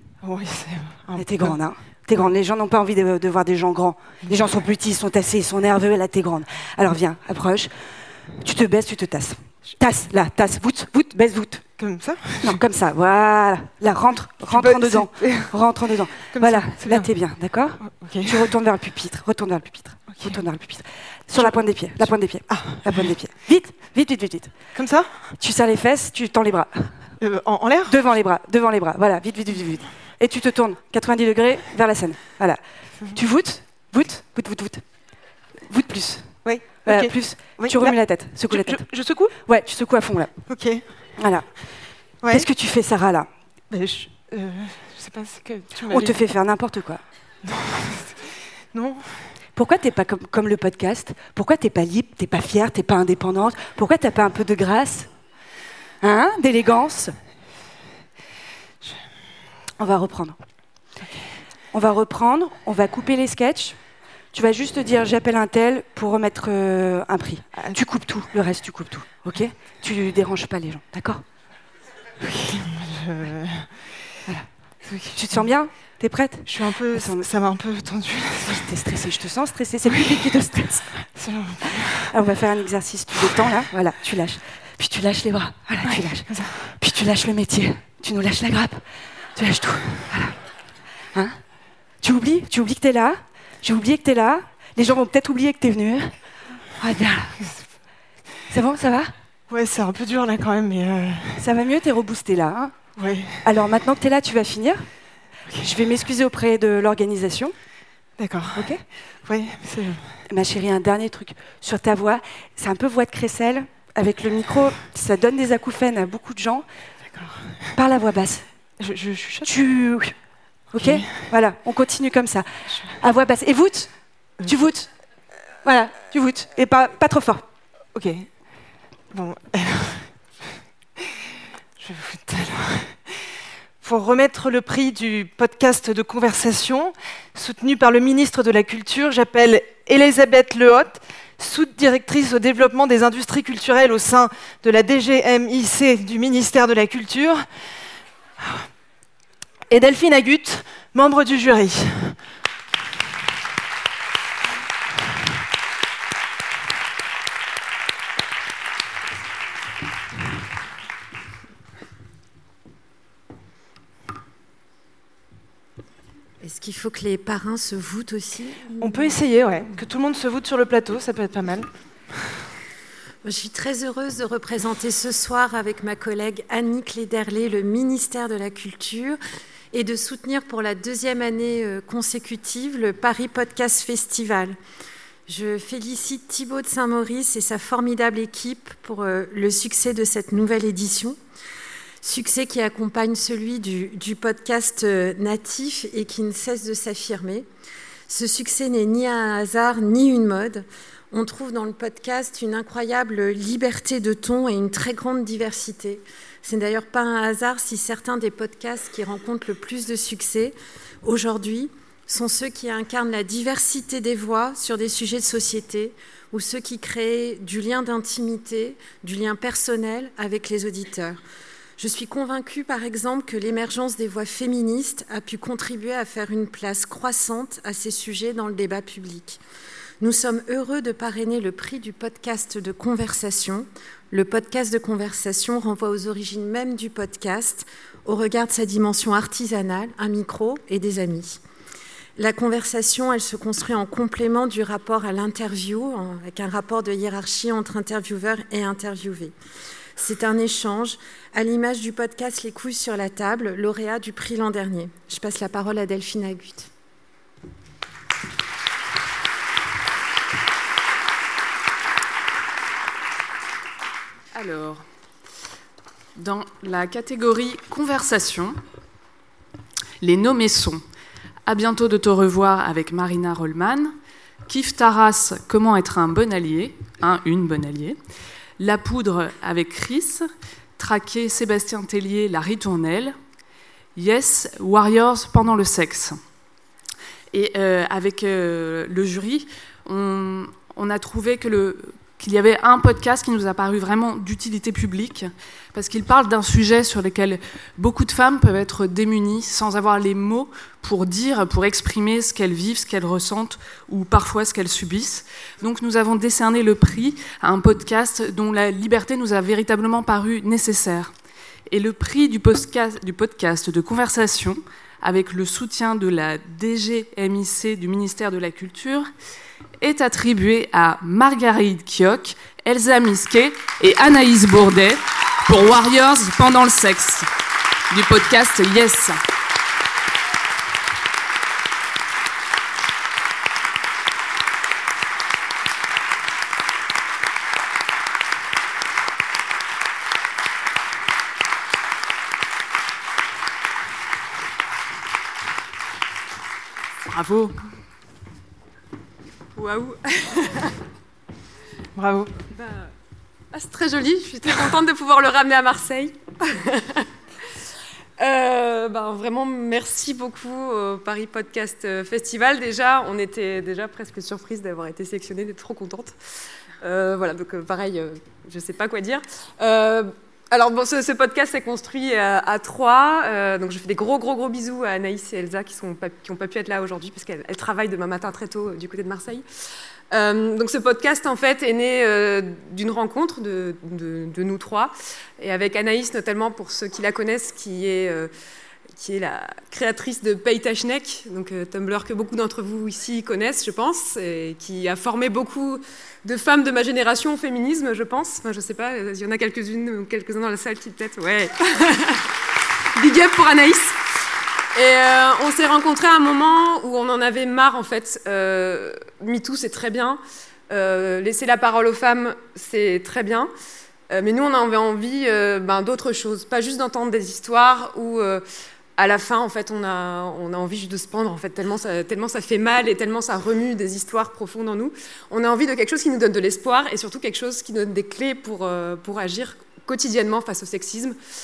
Oui, c'est. T'es grande, hein T'es grande. Les gens n'ont pas envie de, de voir des gens grands. Les gens sont petits, ils sont tassés, ils sont nerveux. et Là, t'es grande. Alors viens, approche. Tu te baisses, tu te tasses. Tasse, là, tasse. Voûte, voûte, baisse, voûte. Comme ça Non, comme ça. Voilà. Là, rentre, rentre en dedans. Rentre en dedans. Comme voilà. ça, Là, t'es bien, d'accord ok. Tu retournes vers le pupitre. Retourne vers le pupitre. Retourne vers le pupitre. Sur la pointe des pieds. La pointe des pieds. Ah. La pointe des pieds. Vite, vite, vite, vite, vite. Comme ça Tu serres les fesses, tu tends les bras. Euh, En, en l'air Devant les bras, devant les bras. Voilà, vite, vite, vite, vite. Et tu te tournes 90 degrés vers la scène. Voilà. Tu voûtes, voûtes, voûtes, voûtes, voûtes. Voûte plus. Oui. Voilà, plus. Oui, Tu remues là- la tête. Secoue Je- la tête. Je, je secoue Ouais, tu secoues à fond là. Ok. Voilà. Ouais. Qu'est-ce que tu fais, Sarah, là? Ben, je, euh, je sais pas ce que tu On te fait faire n'importe quoi. Non. Pourquoi t'es pas comme, comme le podcast? Pourquoi t'es pas libre, t'es pas fière, t'es pas indépendante? Pourquoi t'as pas un peu de grâce? Hein? D'élégance? On va reprendre. On va reprendre, on va couper les sketchs. Tu vas juste dire j'appelle un tel pour remettre euh, un prix. Tu coupes tout, le reste tu coupes tout, ok? Tu déranges pas les gens, d'accord? Je- Tu te sens bien? T'es prête? Je suis un peu. Ça ça m'a un peu tendu. T'es stressée, je te sens stressée, c'est le public qui te stresse. Alors, on va faire un exercice, tu détends là, voilà, tu lâches. Puis tu lâches les bras, voilà, tu lâches. Puis tu lâches le métier, tu nous lâches la grappe, tu lâches tout. Voilà. Hein? Tu oublies, tu oublies que t'es là, j'ai oublié que t'es là, les gens vont peut-être oublier que t'es venu. Ah bien. C'est bon, ça va? Ouais, c'est un peu dur là quand même, mais. euh, Ça va mieux, t'es reboosté là. hein? Ouais. Alors maintenant que t'es là, tu vas finir? Je vais m'excuser auprès de l'organisation. D'accord. Ok? Ouais, c'est. Ma chérie, un dernier truc sur ta voix. C'est un peu voix de crécelle. Avec le micro, ça donne des acouphènes à beaucoup de gens. Par la voix basse. Je, je, je Tu. Ok Voilà, on continue comme ça. À voix basse. Et voûte Tu voûtes Voilà, tu voûtes. Et pas, pas trop fort. Ok. Bon. je vous alors. Pour remettre le prix du podcast de conversation, soutenu par le ministre de la Culture, j'appelle Elisabeth Lehotte, sous-directrice au développement des industries culturelles au sein de la DGMIC du ministère de la Culture, et Delphine Agut, membre du jury. Est-ce qu'il faut que les parrains se voûtent aussi? On peut essayer, ouais. Que tout le monde se voûte sur le plateau, ça peut être pas mal. Je suis très heureuse de représenter ce soir avec ma collègue Annick Lederlé le ministère de la Culture et de soutenir pour la deuxième année euh, consécutive le Paris Podcast Festival. Je félicite Thibaut de Saint-Maurice et sa formidable équipe pour euh, le succès de cette nouvelle édition. Succès qui accompagne celui du, podcast euh, natif et qui ne cesse de s'affirmer. Ce succès n'est ni un hasard ni une mode. On trouve dans le podcast une incroyable liberté de ton et une très grande diversité. C'est d'ailleurs pas un hasard si certains des podcasts qui rencontrent le plus de succès aujourd'hui sont ceux qui incarnent la diversité des voix sur des sujets de société ou ceux qui créent du lien d'intimité, du lien personnel avec les auditeurs. Je suis convaincue, par exemple, que l'émergence des voix féministes a pu contribuer à faire une place croissante à ces sujets dans le débat public. Nous sommes heureux de parrainer le prix du podcast de conversation. Le podcast de conversation renvoie aux origines même du podcast, au regard de sa dimension artisanale, un micro et des amis. La conversation, elle se construit en complément du rapport à l'interview, avec un rapport de hiérarchie entre intervieweur et interviewé. C'est un échange, à l'image du podcast Les couilles sur la table, lauréat du prix l'an dernier. Je passe la parole à Delphine Agut. Alors, dans la catégorie conversation, les nommés sont À bientôt de te revoir avec Marina Rollman, Kif Taras, Comment être un bon allié, un, une bonne alliée, La poudre avec Chris, Traqué Sébastien Tellier, La ritournelle, Yes, Warriors pendant le sexe. Et euh, avec euh, le jury, on a trouvé que le, qu'il y avait un podcast qui nous a paru vraiment d'utilité publique, parce qu'il parle d'un sujet sur lequel beaucoup de femmes peuvent être démunies sans avoir les mots pour dire, pour exprimer ce qu'elles vivent, ce qu'elles ressentent, ou parfois ce qu'elles subissent. Donc nous avons décerné le prix à un podcast dont la liberté nous a véritablement paru nécessaire. Et le prix du podcast, de conversation, avec le soutien de la DGMIC du ministère de la Culture, est attribué à Marguerite Kioch, Elsa Misquet et Anaïs Bourdet pour Warriors pendant le sexe du podcast Yes. Bravo. Waouh Bravo. Bah, ah, c'est très joli, je suis très contente de pouvoir le ramener à Marseille. Euh, ben, vraiment, merci beaucoup au Paris Podcast Festival. Déjà, on était déjà presque surprise d'avoir été sélectionnée, d'être trop contente. Euh, voilà, donc euh, pareil, je ne sais pas quoi dire. Euh, alors, bon, ce, podcast s'est construit à, à trois. Euh, donc, je fais des gros, gros, gros bisous à Anaïs et Elsa qui n'ont pas, pas pu être là aujourd'hui parce qu'elles elles travaillent demain matin très tôt euh, du côté de Marseille. Euh, donc, ce podcast, en fait, est né euh, d'une rencontre de, nous trois et avec Anaïs, notamment pour ceux qui la connaissent, qui est. euh, qui est la créatrice de Paytachnek, donc euh, Tumblr que beaucoup d'entre vous ici connaissent, je pense, et qui a formé beaucoup de femmes de ma génération au féminisme, je pense. Enfin, je sais pas, il y en a quelques-unes ou quelques-uns dans la salle qui peut-être, ouais. Big up pour Anaïs. Et euh, on s'est rencontrés à un moment où on en avait marre, en fait. Euh, MeToo, c'est très bien. Euh, laisser la parole aux femmes, c'est très bien. Mais nous, on avait envie ben, d'autre chose. Pas juste d'entendre des histoires où, à la fin, en fait, on a, envie juste de se pendre, en fait, tellement ça, fait mal et tellement ça remue des histoires profondes en nous. On a envie de quelque chose qui nous donne de l'espoir et surtout quelque chose qui nous donne des clés pour, euh, pour agir quotidiennement face au sexisme.